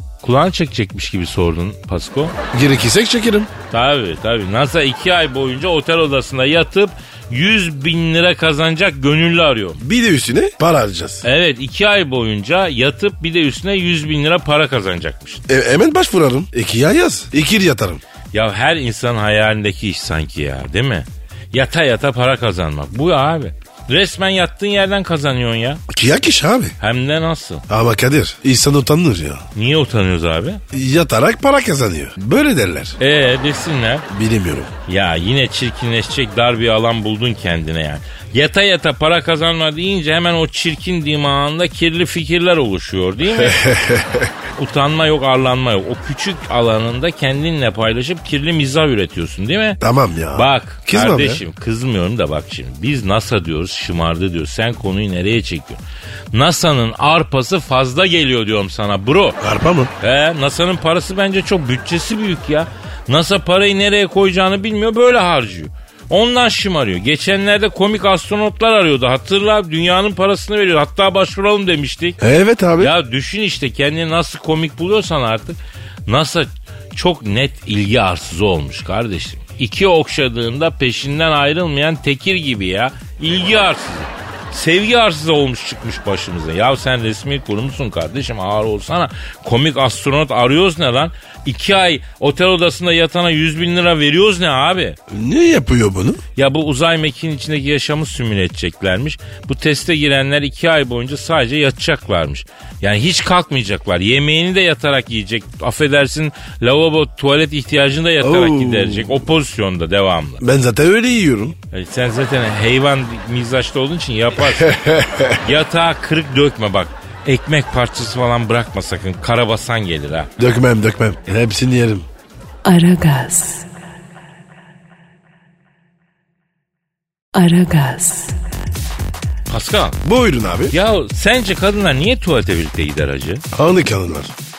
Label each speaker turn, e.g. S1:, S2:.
S1: Kulağını çekecekmiş gibi sordun Pasko.
S2: Gerekirse çekerim.
S1: Tabii tabii. NASA iki ay boyunca otel odasında yatıp 100 bin lira kazanacak gönüllü arıyor.
S2: Bir de üstüne para harcayacağız.
S1: Evet iki ay boyunca yatıp bir de üstüne 100 bin lira para kazanacakmış.
S2: E, hemen başvurarım. İkiye yaz. İkir yatarım.
S1: Ya her insanın hayalindeki iş sanki ya değil mi? Yata yata para kazanmak. Bu ya abi. Resmen yattığın yerden kazanıyorsun ya.
S2: Kıyak iş abi.
S1: Hem de nasıl?
S2: Ama Kadir insan utanır ya.
S1: Niye utanıyoruz abi?
S2: Yatarak para kazanıyor. Böyle derler.
S1: Ee desinler.
S2: Bilmiyorum.
S1: Ya yine çirkinleşecek dar bir alan buldun kendine yani. Yata yata para kazanma deyince hemen o çirkin dimağında kirli fikirler oluşuyor değil mi? Utanma yok, arlanma yok. O küçük alanında kendinle paylaşıp kirli mizah üretiyorsun değil mi?
S2: Tamam ya.
S1: Bak
S2: Kızmam ya.
S1: kardeşim kızmıyorum da bak şimdi. Biz NASA diyoruz şımardı diyor. Sen konuyu nereye çekiyorsun? NASA'nın arpası fazla geliyor diyorum sana bro.
S2: Arpa mı?
S1: He NASA'nın parası bence çok bütçesi büyük ya. NASA parayı nereye koyacağını bilmiyor böyle harcıyor. Ondan şımarıyor. Geçenlerde komik astronotlar arıyordu. Hatırla dünyanın parasını veriyor. Hatta başvuralım demiştik.
S2: Evet abi.
S1: Ya düşün işte kendini nasıl komik buluyorsan artık. NASA çok net ilgi arsızı olmuş kardeşim. İki okşadığında peşinden ayrılmayan tekir gibi ya. İlgi arsızı. Sevgi arsızı olmuş çıkmış başımıza. Ya sen resmi kurumsun kardeşim ağır olsana. Komik astronot arıyoruz ne lan? İki ay otel odasında yatana 100 bin lira veriyoruz ne abi?
S2: Ne yapıyor bunu?
S1: Ya bu uzay mekiğinin içindeki yaşamı simüle edeceklermiş. Bu teste girenler iki ay boyunca sadece yatacaklarmış. Yani hiç kalkmayacaklar. Yemeğini de yatarak yiyecek. Affedersin lavabo tuvalet ihtiyacını da yatarak
S2: Oo.
S1: giderecek. O pozisyonda devamlı.
S2: Ben zaten öyle yiyorum.
S1: E, sen zaten hayvan mizaçlı olduğun için yaparsın. Yatağa kırık dökme bak. Ekmek parçası falan bırakma sakın. Karabasan gelir ha.
S2: Dökmem dökmem. Hepsini yerim.
S3: Aragaz. Aragaz.
S1: Pascal.
S2: Buyurun abi.
S1: Ya sence kadınlar niye tuvalete birlikte gider hacı?
S2: Anı kalınlar.